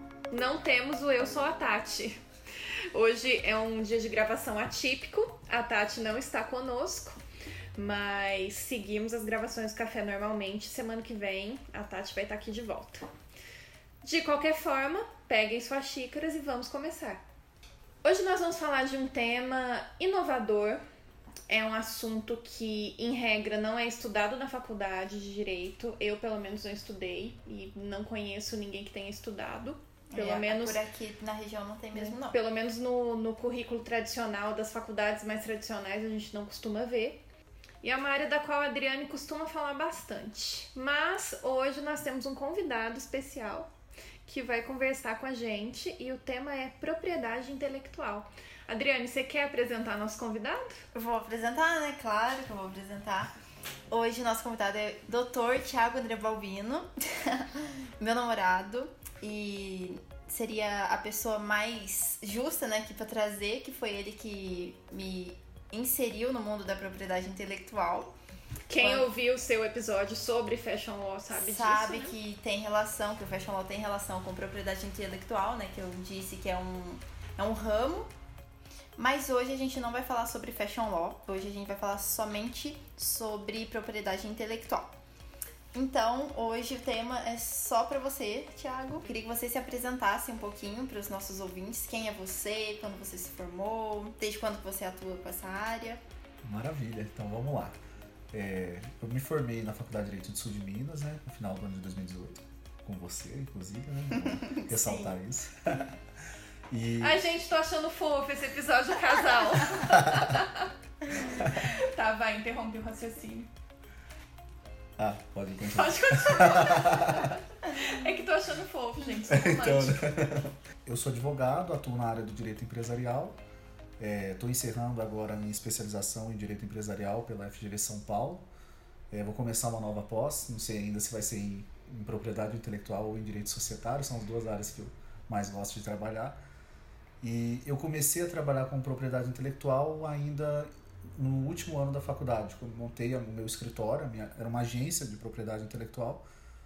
não temos o Eu Sou a Tati. Hoje é um dia de gravação atípico. A Tati não está conosco, mas seguimos as gravações do café normalmente. Semana que vem a Tati vai estar aqui de volta. De qualquer forma, peguem suas xícaras e vamos começar. Hoje nós vamos falar de um tema inovador. É um assunto que, em regra, não é estudado na faculdade de direito. Eu, pelo menos, não estudei e não conheço ninguém que tenha estudado. Pelo é, menos. Por aqui na região não tem mesmo, não. Pelo menos no, no currículo tradicional das faculdades mais tradicionais a gente não costuma ver. E é uma área da qual a Adriane costuma falar bastante. Mas hoje nós temos um convidado especial que vai conversar com a gente e o tema é propriedade intelectual. Adriane, você quer apresentar nosso convidado? Eu vou apresentar, né? Claro que eu vou apresentar. Hoje nosso convidado é Dr. Tiago André Balbino, meu namorado, e seria a pessoa mais justa, né, que para trazer, que foi ele que me inseriu no mundo da propriedade intelectual. Quem Quando... ouviu o seu episódio sobre Fashion Law sabe, sabe disso, né? que tem relação, que o Fashion Law tem relação com propriedade intelectual, né? Que eu disse que é um, é um ramo. Mas hoje a gente não vai falar sobre Fashion Law. Hoje a gente vai falar somente sobre propriedade intelectual. Então, hoje o tema é só para você, Thiago. Queria que você se apresentasse um pouquinho para os nossos ouvintes. Quem é você? Quando você se formou? Desde quando você atua com essa área? Maravilha. Então, vamos lá. É, eu me formei na Faculdade de Direito do Sul de Minas, né, no final do ano de 2018, com você, inclusive, né? ressaltar isso. e... Ai, gente, tô achando fofo esse episódio de casal. tá, vai, interrompe o raciocínio. Ah, pode continuar. Pode continuar. é que tô achando fofo, gente. então, né? eu sou advogado, atuo na área do direito empresarial Estou é, encerrando agora a minha especialização em Direito Empresarial pela FGV São Paulo. É, vou começar uma nova pós, não sei ainda se vai ser em, em, Propriedade Intelectual ou em Direito Societário, são as duas áreas que eu mais gosto de trabalhar. E eu comecei a trabalhar com propriedade intelectual ainda no último ano da faculdade, quando montei o meu escritório, minha, era uma agência de propriedade intelectual,